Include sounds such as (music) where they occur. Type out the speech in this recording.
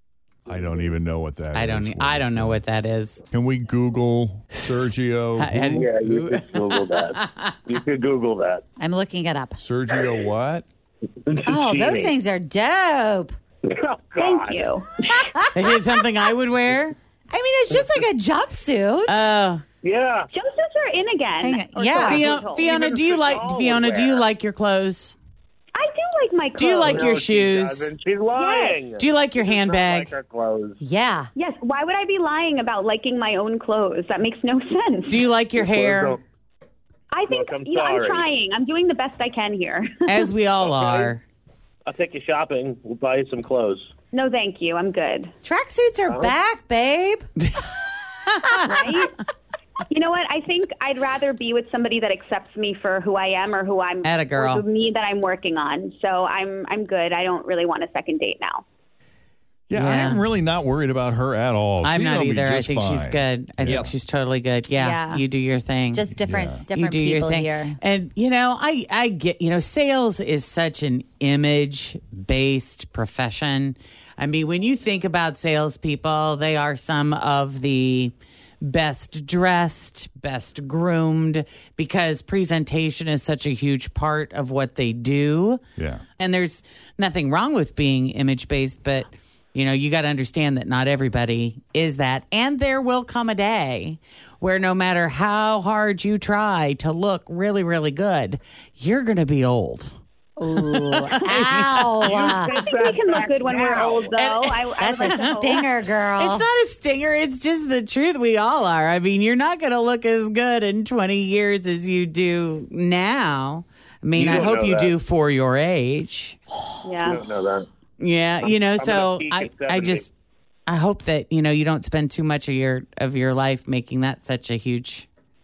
I don't even know what that I don't. e- is. I don't know what that is. Can we Google Sergio? (laughs) I- I- who? Yeah, (laughs) you could Google that. You could Google that. I'm looking it up. Sergio what? Oh, those Ticini. things are dope. (laughs) Oh, God. Thank you. Is it something I would (laughs) wear? I mean, it's just like a jumpsuit. Oh, Yeah. Jumpsuits are in again. Hang on. Or Yeah. so I was Fiona, told. Fiona, Even do you like Chris Hall would Fiona? Do you wear. like your clothes? I do like my clothes. Do you like No, your she shoes? doesn't. She's lying. Do you like your She doesn't handbag? Like her clothes. yeah. Yes. Why would I be lying about liking my own clothes? That makes no (laughs) sense. Do you like your hair? Don't- I think Look, I'm you know, I'm sorry. trying. I'm doing the best I can here. (laughs) As we (laughs) all are. I'll take you shopping. We'll buy you some clothes. no, thank you. I'm good. Tracksuits are back, babe. (laughs) Right? you know what? I think I'd rather be with somebody that accepts me for who I am or who I'm Atta girl. or the me that I'm working on. So I'm I'm good. I don't really want a second date now. Yeah, I am really not worried about her at all. I'm She's not gonna be either. I just think she's fine. good. I Yep. think she's totally good. Yeah, Yeah. you do your thing. Just different you different do your people thing. here. And you know, I I get you know, sales is such an image based profession. I mean, when you think about salespeople, they are some of the best dressed, best groomed, because presentation is such a huge part of what they do. Yeah. And there's nothing wrong with being image based, but you know, you got to understand that not everybody is that. And there will come a day where no matter how hard you try to look really, really good, you're going to be old. Ooh, ow. I think we can look good when we're old, though. I, I Uh, That's would a like to hope. stinger, girl. It's not a stinger. It's just the truth. We all are. I mean, you're not going to look as good in 20 years as you do now. I mean, You I don't hope know you that. do for your age. Yeah. I know that. Yeah, you know, I'm gonna so peak I, at I 70. just I hope that you know you don't spend too much of your of your life making that such a huge